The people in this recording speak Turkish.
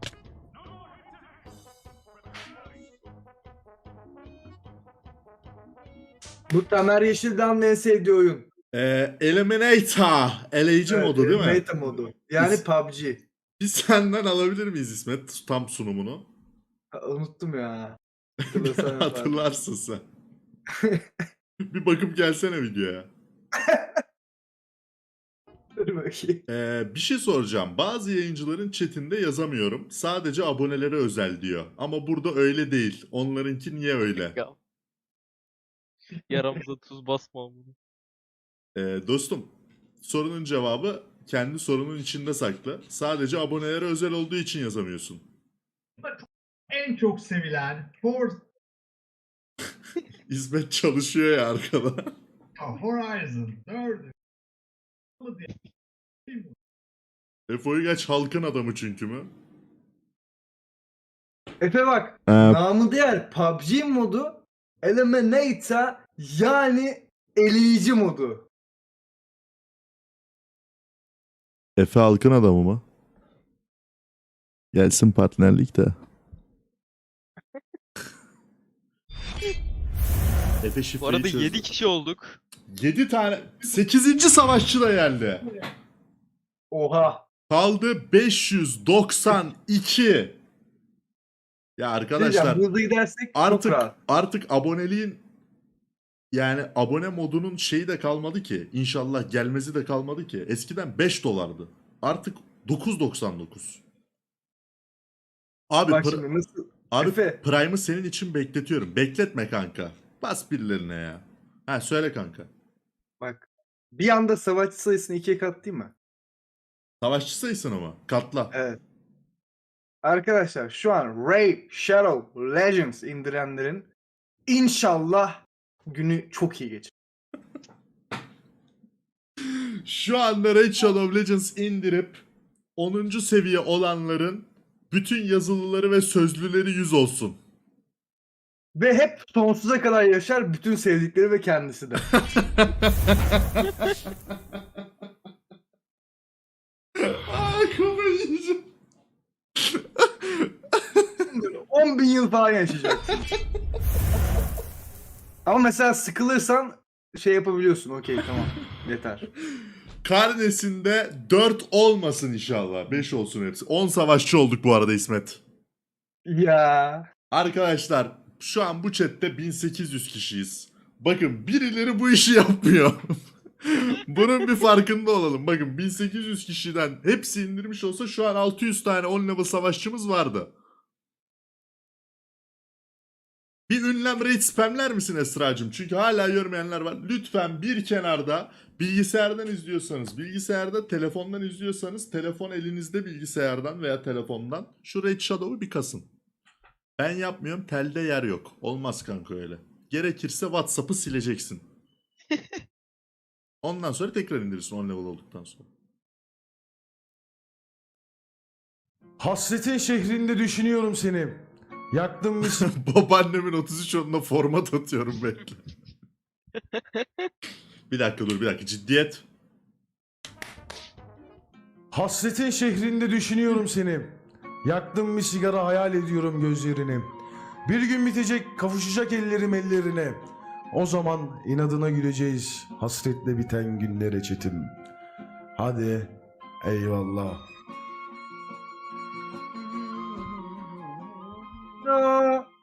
Tamer Yeşildan'ın en sevdiği oyun. Ee, Eliminator. Eleyici Evet, modu değil mi? Meta modu. Yani Biz- PUBG. Biz senden alabilir miyiz İsmet tam sunumunu? Ha, Unuttum ya. Hatırlarsın sen. bir bakıp gelsene videoya. Dur bakayım. Ee, bir şey soracağım. Bazı yayıncıların chatinde yazamıyorum. Sadece abonelere özel diyor. Ama burada öyle değil. Onlarınki niye öyle? Ya. Yaramıza tuz basma bunu. Ee, dostum, sorunun cevabı kendi sorunun içinde saklı. Sadece abonelere özel olduğu için yazamıyorsun. En çok sevilen Forza İsmet çalışıyor ya arkada. Horizon 4'ü. Efe Uygaç halkın adamı çünkü mü? Efe bak. Ee, Namı diğer PUBG modu Eliminator yani eleyici modu. Efe halkın adamı mı? Gelsin partnerlik de. Efe Bu şifreyi arada çözdü. 7 kişi olduk. 7 tane 8. savaşçı da geldi. Oha. Kaldı 592. Ya arkadaşlar Diyeceğim, hızlı gidersek artık çok rahat. artık aboneliğin yani abone modunun şeyi de kalmadı ki. İnşallah gelmesi de kalmadı ki. Eskiden 5 dolardı. Artık 9.99. Abi Bak şimdi nasıl abi Efe. Prime'ı senin için bekletiyorum. Bekletme kanka. Bas birilerine ya. Ha söyle kanka. bak bir anda savaşçı sayısını ikiye katlayayım mı? Savaşçı sayısın ama. Katla. Evet. Arkadaşlar şu an Raid Shadow Legends indirenlerin inşallah günü çok iyi geçer. Şu anda Red Shadow Legends indirip 10. seviye olanların bütün yazılıları ve sözlüleri 100 olsun. Ve hep sonsuza kadar yaşar bütün sevdikleri ve kendisi de. 10 bin yıl falan yaşayacaksın. Ama mesela sıkılırsan şey yapabiliyorsun. Okey tamam. Yeter. Karnesinde 4 olmasın inşallah. 5 olsun hepsi. 10 savaşçı olduk bu arada İsmet. Ya. Arkadaşlar şu an bu chatte 1800 kişiyiz. Bakın birileri bu işi yapmıyor. Bunun bir farkında olalım. Bakın 1800 kişiden hepsi indirmiş olsa şu an 600 tane 10 level savaşçımız vardı. Bir ünlem raid spamler misin Esra'cığım? Çünkü hala görmeyenler var. Lütfen bir kenarda bilgisayardan izliyorsanız, bilgisayarda telefondan izliyorsanız telefon elinizde bilgisayardan veya telefondan şu Raid Shadow'u bir kasın. Ben yapmıyorum telde yer yok. Olmaz kanka öyle. Gerekirse Whatsapp'ı sileceksin. Ondan sonra tekrar indirirsin 10 level olduktan sonra. Hasretin şehrinde düşünüyorum seni. Yaktım bir Babaannemin 33 onunla format atıyorum bekle. bir dakika dur bir dakika ciddiyet. Hasretin şehrinde düşünüyorum seni. Yaktım bir sigara hayal ediyorum gözlerini. Bir gün bitecek kavuşacak ellerim ellerine. O zaman inadına güleceğiz hasretle biten günlere çetim. Hadi eyvallah.